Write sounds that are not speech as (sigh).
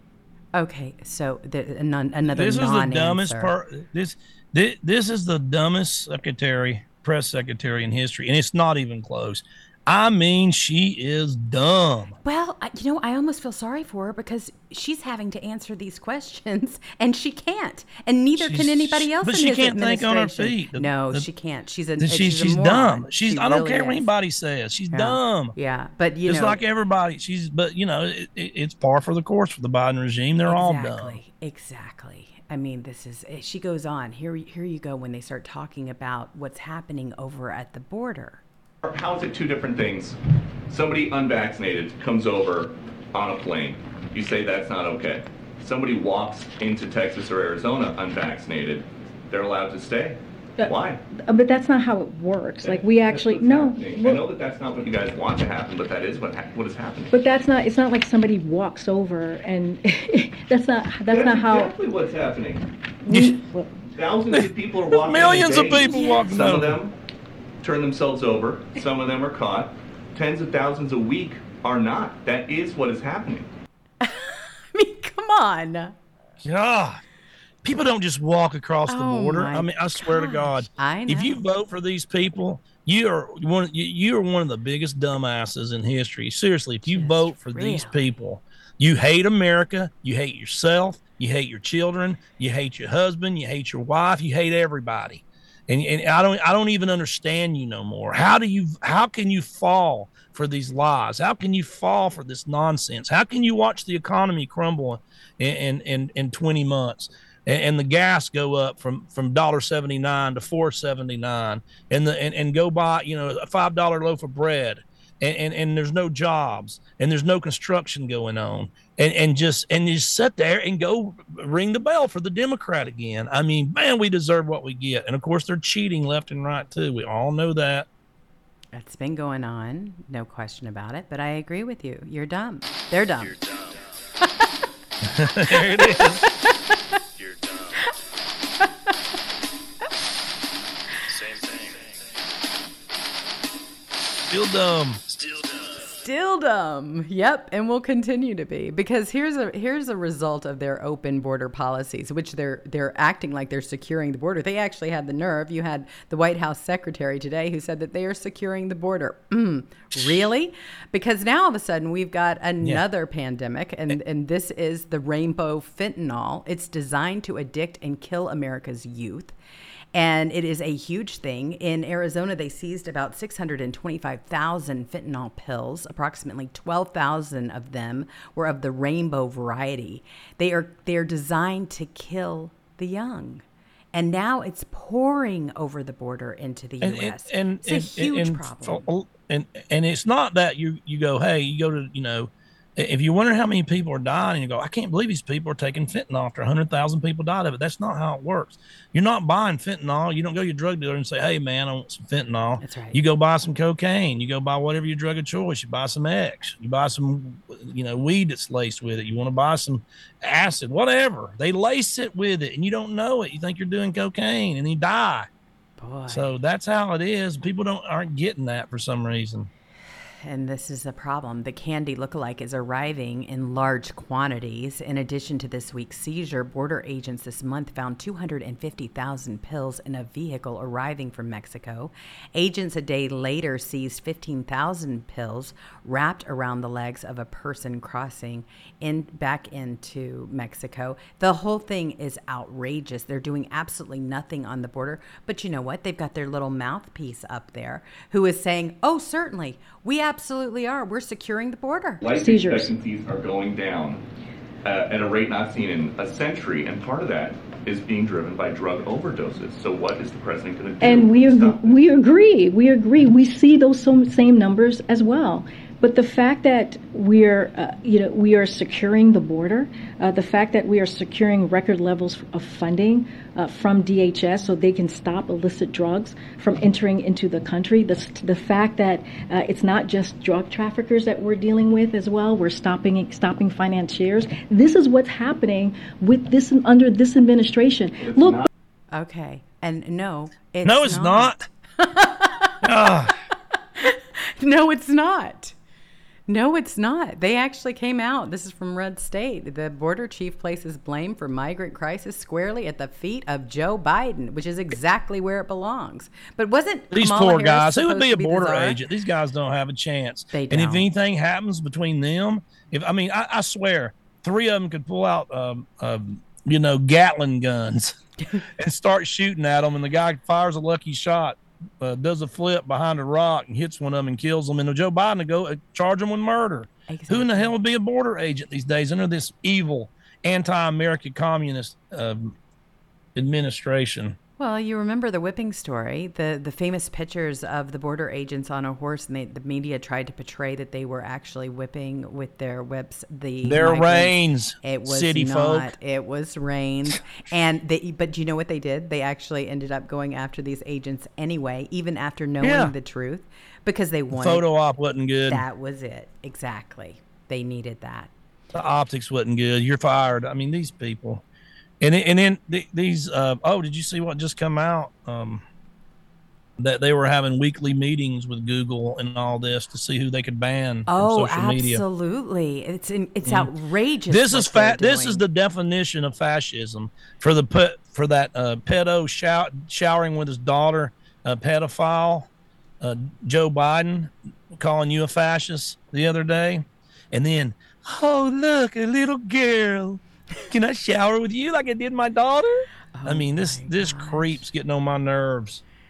Okay, so the, non, another this is the dumbest part this, this this is the dumbest secretary press secretary in history and it's not even close i mean she is dumb Well, you know, I almost feel sorry for her because she's having to answer these questions (laughs) and she can't, and neither can anybody else. but in she can't think on her feet. The- no, the- she can't. She's a she's, she's, she's, a dumb she's She i don't really care what anybody says she's Yeah. dumb Yeah, but you just know, like everybody she's but you know it, it, it's par for the course for the biden regime they're all dumb exactly, exactly. I mean, this is. eh, She goes on. Here, here you go. When they start talking about what's happening over at the border. How is it two different things? Somebody unvaccinated comes over on a plane. You say that's not okay. Somebody walks into Texas or Arizona unvaccinated. They're allowed to stay. Why? Uh, But that's not how it works. Like we That's actually what's no. happening. I well- know that that's not what you guys want to happen, but that is what ha- what is happening. But that's not. It's not like somebody walks over and (laughs) that's not. That's That's not how. exactly what's happening. We, (laughs) Thousands of people are walking. Millions of every day. people walking Some of over. them turn themselves over. Some of them are caught. Tens of thousands a week are not. That is what is happening. (laughs) I mean, come on. God, people don't just walk across the Oh border. I mean, I swear to God, gosh, I if you vote for these people, you are one. You, are one of the biggest dumbasses in history. Seriously, if you Just vote for these people, you hate America. You hate yourself. You hate your children. You hate your husband. You hate your wife. You hate everybody. And, and I don't I don't even understand you no more. How do you how can you fall for these lies? How can you fall for this nonsense? How can you watch the economy crumble in in, in, in 20 months? And, and the gas go up from from dollar seventy nine to four seventy nine, and the and, and go buy you know a five dollar loaf of bread, and, and and there's no jobs, and there's no construction going on, and and just and you sit there and go ring the bell for the Democrat again. I mean, man, we deserve what we get, and of course they're cheating left and right too. We all know that. It's been going on, no question about it. But I agree with you. You're dumb. They're dumb. You're (laughs) dumb. there it is. Still dumb. Still dumb. Still dumb. Yep, and will continue to be because here's a here's a result of their open border policies, which they're they're acting like they're securing the border. They actually had the nerve. You had the White House secretary today who said that they are securing the border. Mm, really? Because now all of a sudden we've got another pandemic, and and this is the rainbow fentanyl. It's designed to addict and kill America's youth. And it is a huge thing. In Arizona, they seized about 625,000 fentanyl pills. Approximately 12,000 of them were of the rainbow variety. They are they are designed to kill the young. And now it's pouring over the border into the and, U.S. and, it's a and- huge and- problem. And and it's not that you you go, hey, you go to you know, if you wonder how many people are dying, and you go, I can't believe these people are taking fentanyl after hundred thousand people died of it. That's not how it works. You're not buying fentanyl. You don't go to your drug dealer and say, hey man, I want some fentanyl. That's right. You go buy some cocaine. You go buy whatever your drug of choice. You buy some X. You buy some, you know, weed that's laced with it. You want to buy some acid, whatever. They lace it with it, and you don't know it. You think you're doing cocaine, and you die. Boy. So that's how it is. People don't aren't getting that for some reason. And this is the problem. The candy lookalike is arriving in large quantities. In addition to this week's seizure, border agents this month found 250,000 pills in a vehicle arriving from Mexico. Agents a day later seized 15,000 pills wrapped around the legs of a person crossing in back into Mexico. The whole thing is outrageous. They're doing absolutely nothing on the border. But you know what? They've got their little mouthpiece up there who is saying, "Oh, certainly. We absolutely are. We're securing the border." Life Seizures. expectancies are going down uh, at a rate not seen in a century, and part of that is being driven by drug overdoses. So, what is the president going to do? And we ag- we agree. We agree. We see those same numbers as well. But the fact that we're uh, you know we are securing the border, uh, the fact that we are securing record levels of funding uh, from DHS so they can stop illicit drugs from entering into the country, the the fact that uh, it's not just drug traffickers that we're dealing with as well. We're stopping stopping financiers. This is what's happening with this under this administration. Look. not- Okay. And no, it's no, it's not. (laughs) Ah, No, it's not. No, it's not. They actually came out. This is from Red State. The border chief places blame for migrant crisis squarely at the feet of Joe Biden, which is exactly where it belongs. But wasn't these Kamala poor Harris guys. Who would be a border agent? These guys don't have a chance. They don't. And if anything happens between them, if I mean, I, I swear, three of them could pull out, um, um, you know, Gatling guns (laughs) and start shooting at them, and the guy fires a lucky shot. Uh, does a flip behind a rock and hits one of them and kills them, and Joe Biden to go uh, charge them with murder. Who in the hell would be a border agent these days under this evil anti-American communist um, administration? Well, you remember the whipping story, the the famous pictures of the border agents on a horse, and they, the media tried to portray that they were actually whipping with their whips the Their migrants. reins, It was city not. folk. It was reins, and they. But do you know what they did? They actually ended up going after these agents anyway, even after knowing Yeah. the truth, because they wanted. Photo op wasn't good. That was it exactly. They needed that. the optics wasn't good. You're fired. I mean, these people, and then- and then the, these. Uh, oh, did you see what just come out? Um, that they were having weekly meetings with Google and all this to see who they could ban Oh, from social media. Absolutely! It's in, it's outrageous. This is fat. This is the definition of fascism for the put for that uh, pedo shout, showering with his daughter, a pedophile, uh, Joe Biden calling you a fascist the other day, and then oh look a little girl, can I shower with you like I did my daughter? I oh mean this Oh this gosh. creeps getting on my nerves.